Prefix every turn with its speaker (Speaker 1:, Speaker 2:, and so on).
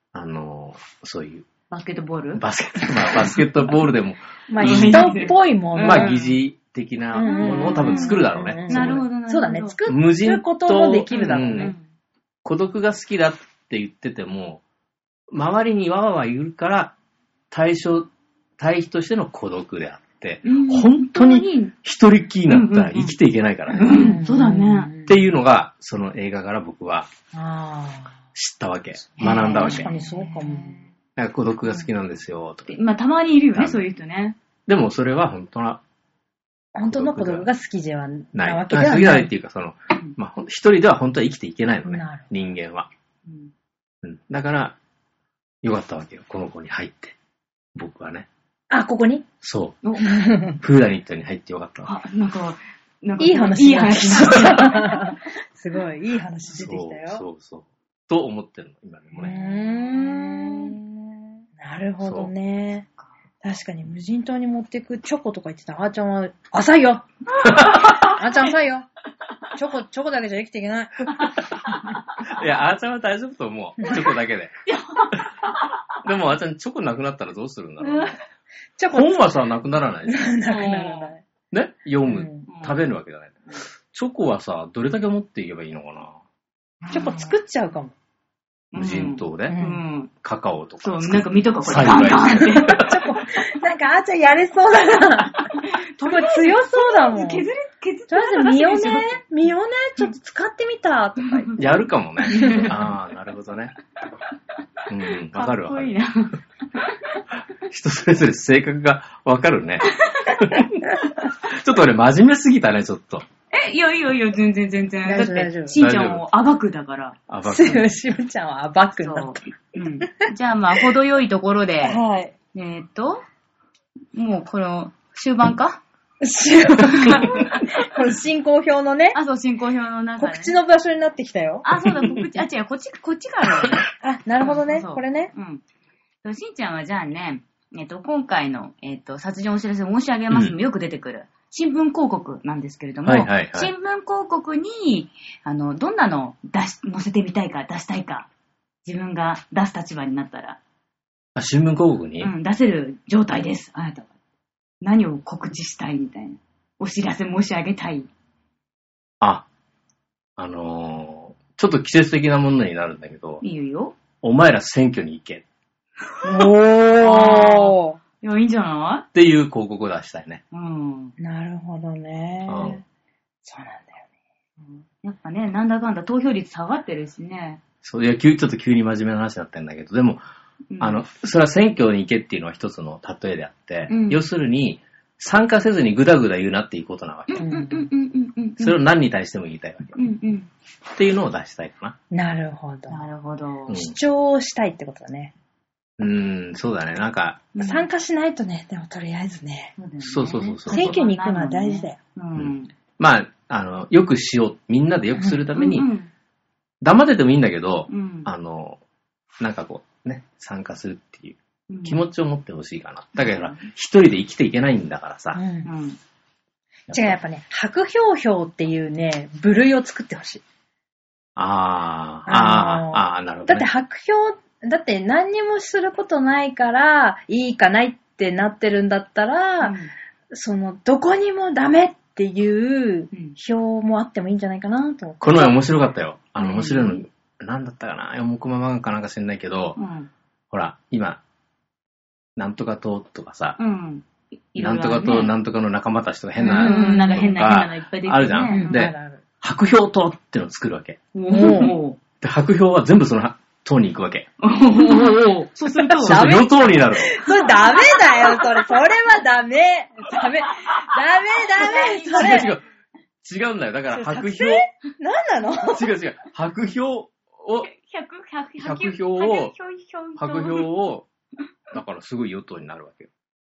Speaker 1: あの、そういう、
Speaker 2: バスケットボール
Speaker 1: バスケット、まあバスケットボールでも、
Speaker 3: まあ人っぽいも
Speaker 2: うん
Speaker 3: の。
Speaker 1: まあ疑似的なものを多分作るだろう
Speaker 3: うんうん
Speaker 1: ね。
Speaker 3: うん
Speaker 2: なるほど、なるほど。
Speaker 3: そうだね。作
Speaker 1: 無人
Speaker 3: ることもできるだろう
Speaker 1: う
Speaker 3: ね
Speaker 1: ん。孤独が好きだって言ってても、周りにわわわいるから、対象、対比としての孤独であって、
Speaker 2: うん
Speaker 1: 本当に一人っきりになったら生きていけないからね。
Speaker 2: うんうんそうだね。
Speaker 1: っていうのが、その映画から僕は
Speaker 3: あ
Speaker 1: 知ったわけ。学んだ
Speaker 3: あ。
Speaker 1: わ
Speaker 3: 確
Speaker 1: け
Speaker 3: か。にそうかも。
Speaker 1: なんか孤独が好きなんですよ、とか。
Speaker 2: まあ、たまにいるよね、そういう人ね。
Speaker 1: でもそれは本当な、
Speaker 3: 本当の孤独が好きでは
Speaker 1: ない。
Speaker 3: なわけでは
Speaker 1: あ好きじゃ
Speaker 3: な
Speaker 1: ないっ
Speaker 3: い。
Speaker 1: ていうか、その、まあほん、一人では本当は生きていけないのね
Speaker 3: なる。
Speaker 1: 人間は。
Speaker 2: うん
Speaker 1: うん。だから、よかったわけよ。この子に入って。僕はね。
Speaker 3: あ、ここに
Speaker 1: そう。
Speaker 2: お
Speaker 1: フーダニットに入ってよかったわ
Speaker 2: あ、なんか、なんか
Speaker 3: いい話
Speaker 2: いい
Speaker 3: になって
Speaker 2: 話
Speaker 3: き
Speaker 2: だ。
Speaker 3: た。すごい、いい話出てきたよ。
Speaker 1: そうそうそう。と思ってるの、今でも
Speaker 3: うー
Speaker 1: ね。
Speaker 3: んなるほどね。確かに無人島に持ってくチョコとか言ってた。あーちゃんは、浅い よあーちゃん浅いよチョコ、チョコだけじゃ生きていけない。
Speaker 1: いや、あーちゃんは大丈夫と思う。チョコだけで。 でもあーちゃん、チョコなくなったらどうするんだろうね。
Speaker 3: チョコ、
Speaker 1: 本はさ、なくならないじゃん。
Speaker 3: なくならない。
Speaker 1: ね読
Speaker 3: う
Speaker 1: む
Speaker 3: ん。
Speaker 1: 食べるわけじゃない。チョコはさ、どれだけ持っていけばいいのかな
Speaker 3: チョコ作っちゃうかも。
Speaker 1: 無人島
Speaker 3: う
Speaker 1: で
Speaker 2: うんん。
Speaker 1: カカオと
Speaker 2: そ
Speaker 1: か
Speaker 2: う、
Speaker 1: 作
Speaker 2: なん
Speaker 1: る。
Speaker 2: か見とか、これ、
Speaker 1: 最
Speaker 2: ガ
Speaker 1: 後
Speaker 2: ンガンって。
Speaker 3: なんかあーちゃんやれそうだな。これ強そうだもん。と
Speaker 2: 削
Speaker 3: り
Speaker 2: る、削っ
Speaker 3: あえず身をね
Speaker 2: 出してみる、
Speaker 3: 身をね、ちょっと使ってみたと か言って。
Speaker 1: やるか もね。ああ、なるほどね。うんうん、わかるわ
Speaker 2: っ
Speaker 1: か
Speaker 2: こいい
Speaker 1: る。
Speaker 2: な。
Speaker 1: 人それぞれ性格がわか るね。ちょっと俺真面目すぎたね、ちょっと。
Speaker 2: え、いやいやいや、全然全然。
Speaker 3: 大
Speaker 2: だ
Speaker 3: 丈
Speaker 2: っ
Speaker 3: 夫大丈夫
Speaker 2: て、しんちゃんを暴くだから。
Speaker 1: あ、ばっか
Speaker 3: すぐしぶちゃんはバックになっ
Speaker 2: う。うん。じゃあまあ、程よいところで
Speaker 3: た。、はい。
Speaker 2: えーっと、もうこの、終盤か
Speaker 3: この進行表のね、
Speaker 2: あ、そう、進行表の中で。
Speaker 3: 告知の場所になってきたよ。
Speaker 2: あ、そうだ、告知、あ、違う、こっち、こっちからだよ。
Speaker 3: あ、なるほどね。
Speaker 2: そう
Speaker 3: これね。
Speaker 2: うん。としんちゃんはじゃあね、えっ、と、今回の、えっ、と、殺人お知らせ申し上げますにもよく出てくる、新聞広告なんですけれども、
Speaker 1: はいはいはい
Speaker 2: 新聞広告に、あの、どんなのを出し、載せてみたいか、出したいか、自分が出す立場になったら、
Speaker 1: あ、新聞広告に、
Speaker 2: うん、出せる状態です、あなたは。何を告知したいみたいな。お知らせ申し上げたい。
Speaker 1: あ、あのーちょっと季節的なものになるんだけど、
Speaker 2: いいよいいよ。
Speaker 1: お前ら選挙に行け
Speaker 3: おー。
Speaker 2: いや、いいんじゃな
Speaker 1: っていう広告を出したいね。
Speaker 2: いうん。
Speaker 3: なるほどね
Speaker 1: うん。
Speaker 3: そうなんだよね。
Speaker 2: やっぱね、なんだかんだ投票率下がってるしね。
Speaker 1: そういや、急ちょっと急に真面目な話だったんだけど、でも、
Speaker 2: うん
Speaker 1: あの、それは選挙に行けっていうのは一つの例えであって、
Speaker 2: うん
Speaker 1: 要するに、参加せずにぐだぐだ言うなっていうことなわ
Speaker 2: う
Speaker 1: け。
Speaker 2: んうんうんうんうんうん。
Speaker 1: それを何に対しても言いたいわけ。
Speaker 2: うんうん。
Speaker 1: っていうのを出したいかな。
Speaker 3: なるほど。
Speaker 2: なるほど。
Speaker 1: うん
Speaker 3: 主張をしたいってことだね。
Speaker 1: うーん、そうだね。なんか、
Speaker 2: うん
Speaker 3: 参加しないとね、でもとりあえずね。
Speaker 2: そうだよね
Speaker 1: そうそうそうそう
Speaker 3: 選挙に行くのは大事だよ。。
Speaker 2: う
Speaker 1: うんん。まあ、あの、よくしよう。みんなでよくするために
Speaker 2: う、ん
Speaker 1: 黙っててもいいんだけど、
Speaker 2: うん。
Speaker 1: あの、なんかこう、ね、参加するっていう
Speaker 2: うん
Speaker 1: 気持ちを持ってほしいかな。だから、一人で生きていけないんだから
Speaker 3: う
Speaker 1: さ。
Speaker 3: ん
Speaker 2: うん。
Speaker 3: 違う、やっぱね、白ひょうひょうっていうね、部類を作ってほしい。
Speaker 1: あ
Speaker 3: あのー
Speaker 1: ー、あー、あー、なるほど、
Speaker 3: だっ
Speaker 1: ね。
Speaker 3: て白氷、だって何にもすることないから、いいかないってなってるんだったら、その、どこにもダメっていう
Speaker 2: うん
Speaker 3: 表もあってもいいんじゃないかなと思って。
Speaker 1: この前面白かったよ。あの、
Speaker 2: うん
Speaker 1: 面白いの、なんだったかな四目マ漫画かなんか知んないけど、
Speaker 2: うん。
Speaker 1: ほら、今、なんとか党とかさ、
Speaker 2: うん。いろ
Speaker 1: ない
Speaker 2: ろ
Speaker 1: んと
Speaker 2: あ
Speaker 1: か
Speaker 2: るね
Speaker 1: 党、なんとかの仲間たちとか変
Speaker 2: う
Speaker 1: な、
Speaker 2: んうん、なんか変な、
Speaker 1: と
Speaker 2: 変
Speaker 1: か
Speaker 2: なのいっぱいできてね
Speaker 1: あるじゃん
Speaker 2: う
Speaker 1: で
Speaker 3: あるある
Speaker 1: 白票党ってのを作るわけ。
Speaker 2: おー
Speaker 1: で、白票は全部その党に行くわけ。
Speaker 2: おーそうすると、
Speaker 1: そうすると、両党になる
Speaker 3: それダメだ よ、それ。それはダメ。ダメ。ダ
Speaker 1: の。
Speaker 3: メ、ダメ。そ
Speaker 1: 違
Speaker 3: れ。
Speaker 1: う違う。違うんだよ。だから白票、
Speaker 3: 何なの
Speaker 1: 違う違う。白票を、
Speaker 2: 100、
Speaker 1: 白票を白票を、だからすごい与党になるわけよ。